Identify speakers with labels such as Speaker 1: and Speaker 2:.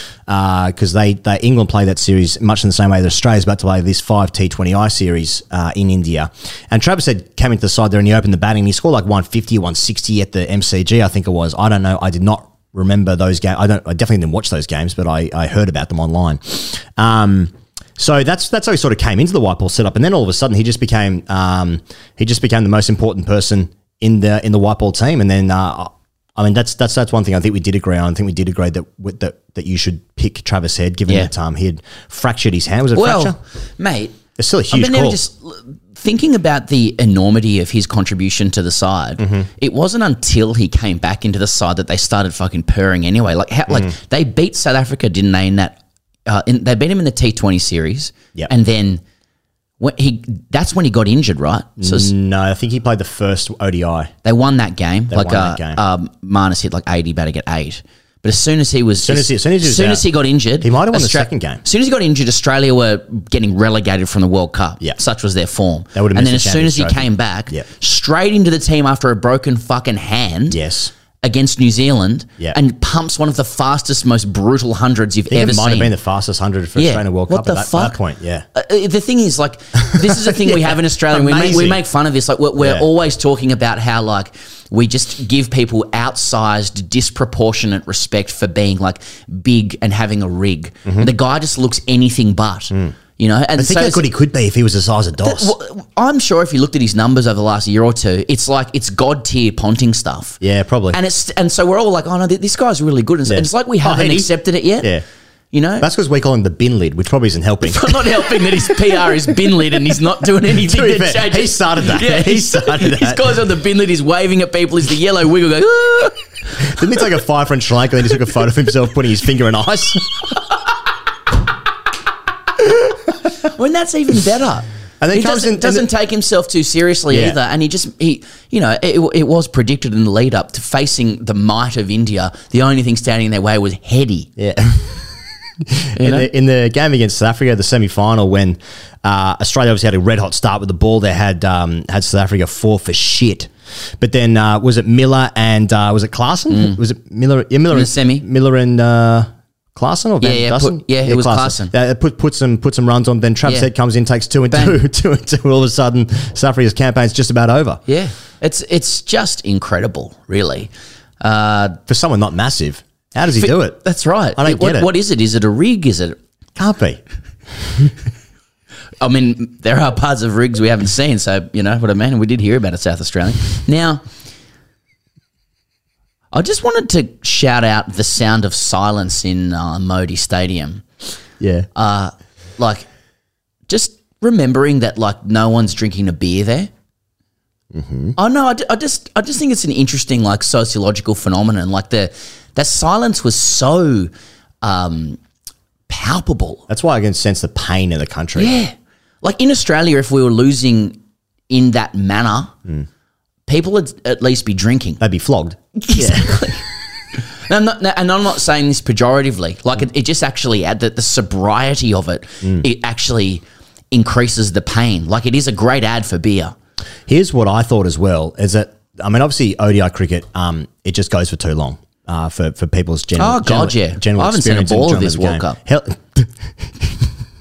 Speaker 1: because they, they England played that series much in the same way that Australia's about to play this five T20I series uh, in India. And Travis said came into the side there and he opened the batting. and He scored like 150 or 160 at the MCG, I think it was. I don't know. I did not remember those games. I don't. I definitely didn't watch those games, but I, I heard about them online. Um, so that's that's how he sort of came into the white ball setup, and then all of a sudden he just became um, he just became the most important person in the in the white ball team. And then uh, I mean that's that's that's one thing I think we did agree on. I think we did agree that that that you should pick Travis Head, given
Speaker 2: Yeah.
Speaker 1: that um, he had fractured his hand. Was it
Speaker 2: well,
Speaker 1: fracture?
Speaker 2: mate,
Speaker 1: It's still a
Speaker 2: I've
Speaker 1: huge
Speaker 2: been
Speaker 1: call.
Speaker 2: just thinking about the enormity of his contribution to the side.
Speaker 1: Mhm.
Speaker 2: It wasn't until he came back into the side that they started fucking purring anyway. Like how, like
Speaker 1: Mhm.
Speaker 2: they beat South Africa, didn't they? In that, uh, in, they beat him in the T Twenty series.
Speaker 1: Yep.
Speaker 2: and then when he that's when he got injured, right? So
Speaker 1: no, I think he played the first ODI.
Speaker 2: they won that game.
Speaker 1: They
Speaker 2: like
Speaker 1: won
Speaker 2: uh,
Speaker 1: that game.
Speaker 2: Um, Marnus hit like eighty, better get eight. But as soon as he was,
Speaker 1: As soon as he- as soon as he was out,
Speaker 2: got injured,
Speaker 1: he might have won the
Speaker 2: Austra-
Speaker 1: second game.
Speaker 2: As soon as he got injured, Australia were getting relegated from the World Cup. Yeah, such was their form.
Speaker 1: They would have
Speaker 2: and then
Speaker 1: missed
Speaker 2: as
Speaker 1: the
Speaker 2: soon as he
Speaker 1: Champions Trophy.
Speaker 2: came back,
Speaker 1: Yep.
Speaker 2: straight into the team after a broken fucking hand.
Speaker 1: Yes.
Speaker 2: Against New Zealand,
Speaker 1: Yep.
Speaker 2: and pumps one of the fastest, most brutal hundreds you've ever
Speaker 1: it might
Speaker 2: seen.
Speaker 1: have been the fastest hundred for
Speaker 2: Yeah.
Speaker 1: Australian World
Speaker 2: What
Speaker 1: Cup
Speaker 2: the
Speaker 1: at that,
Speaker 2: fuck?
Speaker 1: that point. Yeah,
Speaker 2: Uh, uh, the thing is, like, this is the thing we have in Australia. We make, we make fun of this. Like, we're, we're
Speaker 1: Yeah.
Speaker 2: always talking about how, like, we just give people outsized, disproportionate respect for being, like, big and having a rig. The guy just looks anything but, you know? And.
Speaker 1: I think
Speaker 2: so
Speaker 1: how good he could be if he was the size of Dos.
Speaker 2: well, I'm sure if you looked at his numbers over the last year or two, it's like it's god tier Ponting stuff.
Speaker 1: yeah, probably.
Speaker 2: And it's and so we're all like, oh no, th- this guy's really good. And so-
Speaker 1: Yeah.
Speaker 2: it's like we
Speaker 1: Oh,
Speaker 2: haven't
Speaker 1: Heady.
Speaker 2: accepted it yet.
Speaker 1: yeah,
Speaker 2: You know,
Speaker 1: that's because we call him the bin lid, which probably isn't helping.
Speaker 2: I'm not helping that his PR is bin lid and he's not doing anything
Speaker 1: To fair, he started that.
Speaker 2: Yeah,
Speaker 1: He started
Speaker 2: His
Speaker 1: that.
Speaker 2: guy's on the bin lid. He's waving at people. He's the yellow wiggle going. "Ah."
Speaker 1: Didn't he take a five from Sri Lanka and then he took a photo of himself putting his finger in ice?
Speaker 2: When that's even better.
Speaker 1: And then
Speaker 2: he doesn't,
Speaker 1: in-
Speaker 2: doesn't
Speaker 1: the-
Speaker 2: take himself too seriously
Speaker 1: Yeah.
Speaker 2: either, and he just he you know it, it was predicted in the lead up to facing the might of India. The only thing standing in their way was heady.
Speaker 1: Yeah. In, the, in the game against South Africa, the semi final, when uh, Australia obviously had a red hot start with the ball, they had um, had South Africa four for shit. But then uh, was it Miller and uh, was it Klaasen? Was it Miller? Yeah, Miller
Speaker 2: Mm. In the semi.
Speaker 1: Miller and Klaasen or Van
Speaker 2: Yeah, yeah,
Speaker 1: Dussen?
Speaker 2: put- yeah, it was Klaasen.
Speaker 1: Uh, put put some put some runs on. Then Travis
Speaker 2: Yeah.
Speaker 1: Head comes in, takes two and
Speaker 2: Bang.
Speaker 1: two, two and two. All of a sudden, South Africa's campaign's just about over.
Speaker 2: Yeah, it's it's just incredible, really. Uh,
Speaker 1: For someone not massive, how does he do it?
Speaker 2: That's right.
Speaker 1: I don't
Speaker 2: what,
Speaker 1: get it.
Speaker 2: What is it? Is it a rig? Is it?
Speaker 1: Can't be.
Speaker 2: I mean, there are parts of rigs we haven't seen, so you know what I mean. We did hear about it, South Australia. Now, I just wanted to shout out the sound of silence in uh, Modi Stadium.
Speaker 1: Yeah.
Speaker 2: Uh, like, just remembering that like no one's drinking a beer there.
Speaker 1: Mm-hmm.
Speaker 2: Oh no, I, d- I just I just think it's an interesting like sociological phenomenon. Like the that silence was so um, palpable.
Speaker 1: That's why I can sense the pain in the country.
Speaker 2: Yeah. Like in Australia, if we were losing in that manner, people would at least be drinking.
Speaker 1: They'd be flogged.
Speaker 2: Exactly. and, I'm not, and I'm not saying this pejoratively. Like it, it just actually add that the sobriety of it, it actually increases the pain. Like it is a great ad for beer.
Speaker 1: Here's what I thought as well is that I mean obviously ODI cricket um it just goes for too long uh, for for people's general
Speaker 2: Oh, God,
Speaker 1: general,
Speaker 2: yeah.
Speaker 1: general
Speaker 2: I haven't seen a
Speaker 1: experience and
Speaker 2: ball of
Speaker 1: enjoyment
Speaker 2: this World
Speaker 1: game.
Speaker 2: Cup.
Speaker 1: Hell-